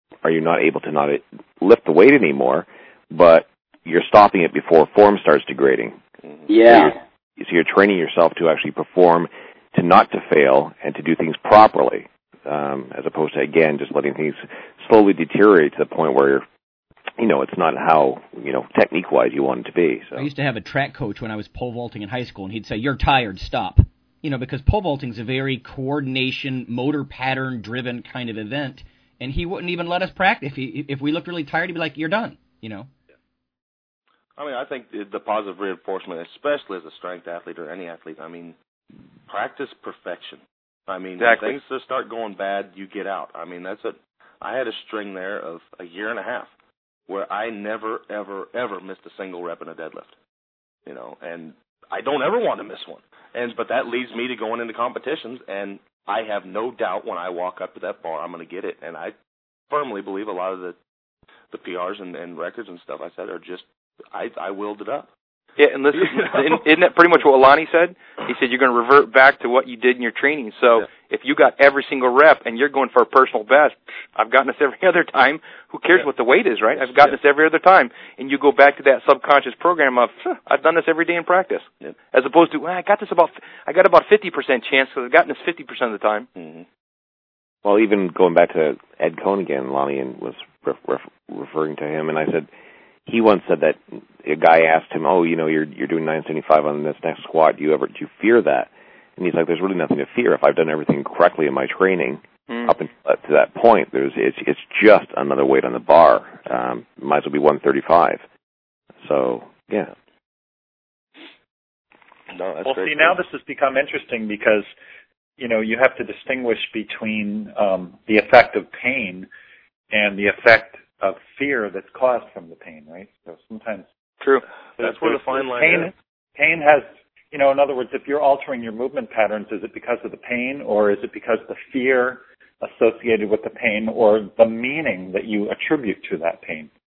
are you not able to not lift the weight anymore, but you're stopping it before form starts degrading. mhm. yeah. So you're training yourself to actually perform, to not to fail, and to do things properly, um, as opposed to again just letting things slowly deteriorate to the point where you know it's not how you know technique wise you want it to be. So I used to have a track coach when I was pole vaulting in high school, and he'd say, "You're tired, stop." You know, because pole vaulting is a very coordination, motor pattern driven kind of event, and he wouldn't even let us practice. If he, if we looked really tired, he'd be like, "You're done." You know. I mean, I think the the positive reinforcement, especially as a strength athlete or any athlete, I mean, practice perfection. I mean, Exactly. when things just start going bad, you get out. I mean, that's a. I had a string there of a year and a half where I never, ever, ever missed a single rep in a deadlift. You know, and I don't ever want to miss one. And but that leads me to going into competitions, and I have no doubt when I walk up to that bar, I'm going to get it. And I firmly believe a lot of the the PRs and, and records and stuff I said are just I I willed it up. Yeah, and listen, isn't- that pretty much what Lonnie said? He said you're going to revert back to what you did in your training. So Yeah. if you got every single rep and you're going for a personal best, I've gotten this every other time. Who cares Yeah. what the weight is, right? I've gotten Yeah. this every other time, and you go back to that subconscious program of "Huh, I've done this every day in practice, as opposed to well, I got this about I got about fifty percent chance because I've gotten this fifty percent of the time. Mm-hmm. Well, even going back to Ed Coan again, Lonnie and was ref, ref, referring to him, and I said he once said that a guy asked him, "Oh, you know, you're you're doing 975 on this next squat. Do you ever do you fear that?" And he's like, "There's really nothing to fear. If I've done everything correctly in my training Mm. up until up to that point, there's it's it's just another weight on the bar. Um, might as well be 135. So yeah, No, that's well, great. see, now this has become interesting because you know you have to distinguish between um, the effect of pain and the effect of fear that's caused from the pain, right? So sometimes True. That's where the fine line pain, is. Pain has, you know, in other words, if you're altering your movement patterns, is it because of the pain or is it because of the fear associated with the pain or the meaning that you attribute to that pain?